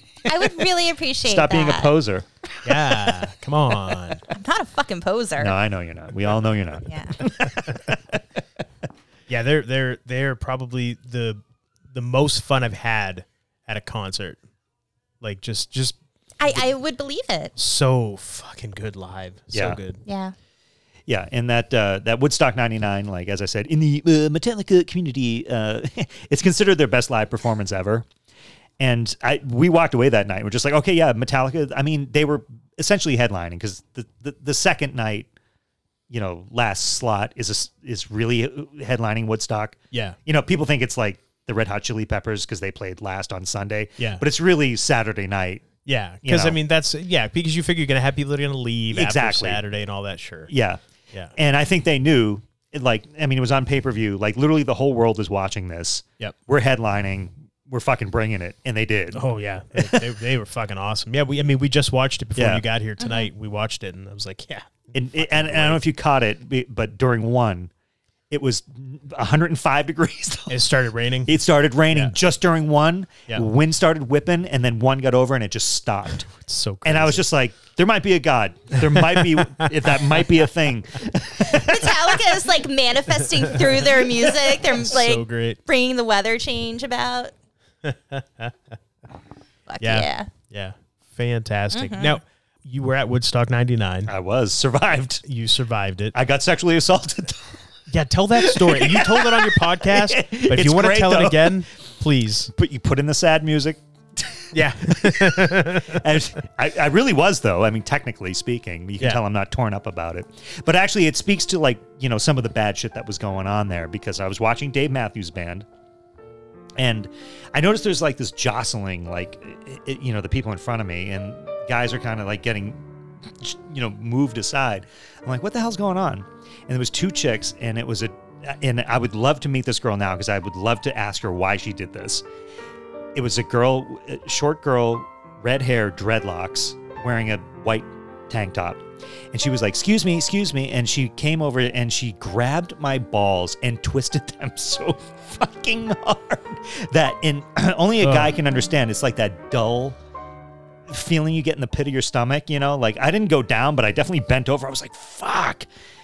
I would really appreciate. Stop being a that. poser. Yeah. Come on. I'm not a fucking poser. No, I know you're not. We all know you're not. Yeah. Yeah, they're they're they're probably the the most fun I've had at a concert. Like just just I, I would believe it. so fucking good live. So Yeah. good. Yeah. Yeah, and that uh, that Woodstock '99, like as I said, in the uh, Metallica community, uh, it's considered their best live performance ever. And I we walked away that night. We're just like, okay, yeah, Metallica. I mean, they were essentially headlining because the, the the second night, you know, last slot is a s is really uh, headlining Woodstock. Yeah. you know, people think it's like the Red Hot Chili Peppers because they played last on Sunday. Yeah. but it's really Saturday night. Yeah. You Because I know. mean that's yeah, because you figure you're gonna have people that are gonna leave Exactly. after Saturday and all that, sure. Yeah. Yeah. And I think they knew, it, like, I mean, it was on pay per view. Like, literally, the whole world is watching this. Yep. We're headlining. We're fucking bringing it, and they did. Oh yeah. They, they, they were fucking awesome. Yeah, we I mean we just watched it before Yeah. you got here Uh-huh. tonight. We watched it and I was like, Yeah. And, and, and I don't know if you caught it, b- but during one, it was 105 degrees. It started raining. it started raining just during one. Yeah. Wind started whipping, and then one got over, and it just stopped. It's so crazy. And I was just like, there might be a god. There might be if that might be a thing. Metallica is like manifesting through their music. They're like great. bringing the weather change about. Fuck Yeah. yeah. Mm-hmm. Yeah. Fantastic. Now you were at Woodstock ninety nine. I was survived. You survived it. I got sexually assaulted. Yeah, tell that story. You told it on your podcast, but if It's you want to great, tell it though. again, please. But you put in the sad music. Yeah. And I, I really was though. I mean, technically speaking, you can Yeah. tell I'm not torn up about it. But actually, it speaks to like you know some of the bad shit that was going on there because I was watching Dave Matthews Band, And I noticed there's like this jostling, like, i i you know, the people in front of me, and guys are kind of like getting, you know, moved aside. I'm like, what the hell's going on? And there was two chicks, and it was a, and I would love to meet this girl now because I would love to ask her why she did this. It was a girl, a short girl, red hair, dreadlocks, wearing a white tank top. And she was like, Excuse me, excuse me. And she came over and she grabbed my balls and twisted them so fucking hard that, and only a Ugh. guy can understand, it's like that dull feeling you get in the pit of your stomach, you know? Like I didn't go down, but I definitely bent over. I was like, fuck.